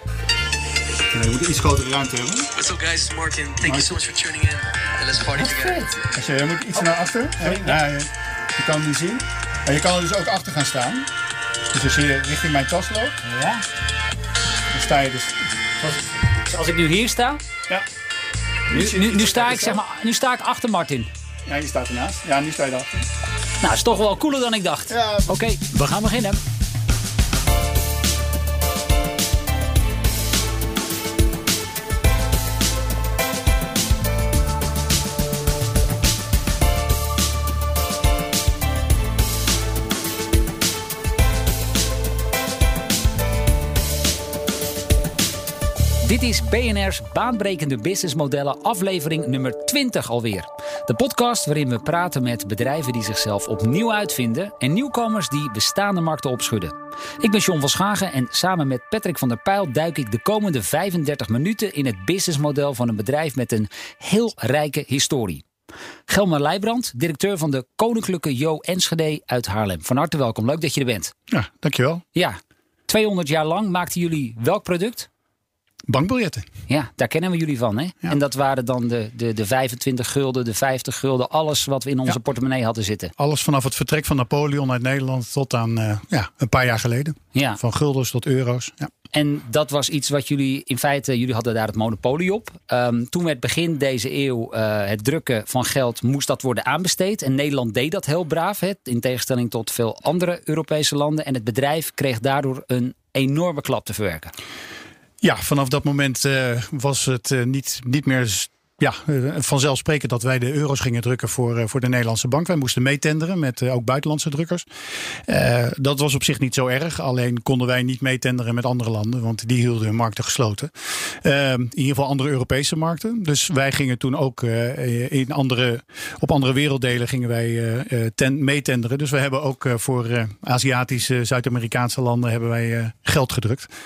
Je moet een iets grotere ruimte hebben. What's up, guys? It's Martin. Thank you so much for tuning in. And let's party together. Als je, je moet iets naar achter. Ja, je, je kan die zien. Maar je kan er dus ook achter gaan staan. Dus als je richting mijn tas loopt, Ja. dan sta je dus... Dus als ik nu hier sta, Ja. nu, nu, nu, sta ik, zeg maar, nu sta ik achter Martin. Ja, je staat ernaast. Ja, nu sta je erachter. Nou, is toch wel cooler dan ik dacht. Ja. Oké, we gaan beginnen. Dit is BNR's Baanbrekende Businessmodellen, aflevering nummer 20 alweer. De podcast waarin we praten met bedrijven die zichzelf opnieuw uitvinden en nieuwkomers die bestaande markten opschudden. Ik ben John van Schagen en samen met Patrick van der Pijl duik ik de komende 35 minuten in het businessmodel van een bedrijf met een heel rijke historie. Gelmer Leijbrand, directeur van de Koninklijke Jo Enschede uit Haarlem. Van harte welkom, leuk dat je er bent. Ja, dankjewel. Ja, 200 jaar lang maakten jullie welk product? Bankbiljetten. Ja, daar kennen we jullie van. Hè? Ja. En dat waren dan de, de, de 25 gulden, de 50 gulden, alles wat we in onze Ja. portemonnee hadden zitten. Alles vanaf het vertrek van Napoleon uit Nederland tot aan eh, ja, een paar jaar geleden. Ja. Van guldens tot euro's. Ja. En dat was iets wat jullie in feite, jullie hadden daar het monopolie op. Ehm, toen werd begin deze eeuw eh, het drukken van geld, moest dat worden aanbesteed. En Nederland deed dat heel braaf, hè, in tegenstelling tot veel andere Europese landen. En het bedrijf kreeg daardoor een enorme klap te verwerken. Ja, vanaf dat moment eh, was het eh, niet, niet meer ja, eh, vanzelfsprekend dat wij de euro's gingen drukken voor, eh, voor de Nederlandse bank. Wij moesten meetenderen met eh, ook buitenlandse drukkers. Dat was op zich niet zo erg. Alleen konden wij niet meetenderen met andere landen, want die hielden hun markten gesloten. In ieder geval andere Europese markten. Dus wij gingen toen ook in andere, op andere werelddelen gingen wij ten, meetenderen. Dus we hebben ook voor Aziatische, Zuid-Amerikaanse landen hebben wij geld gedrukt.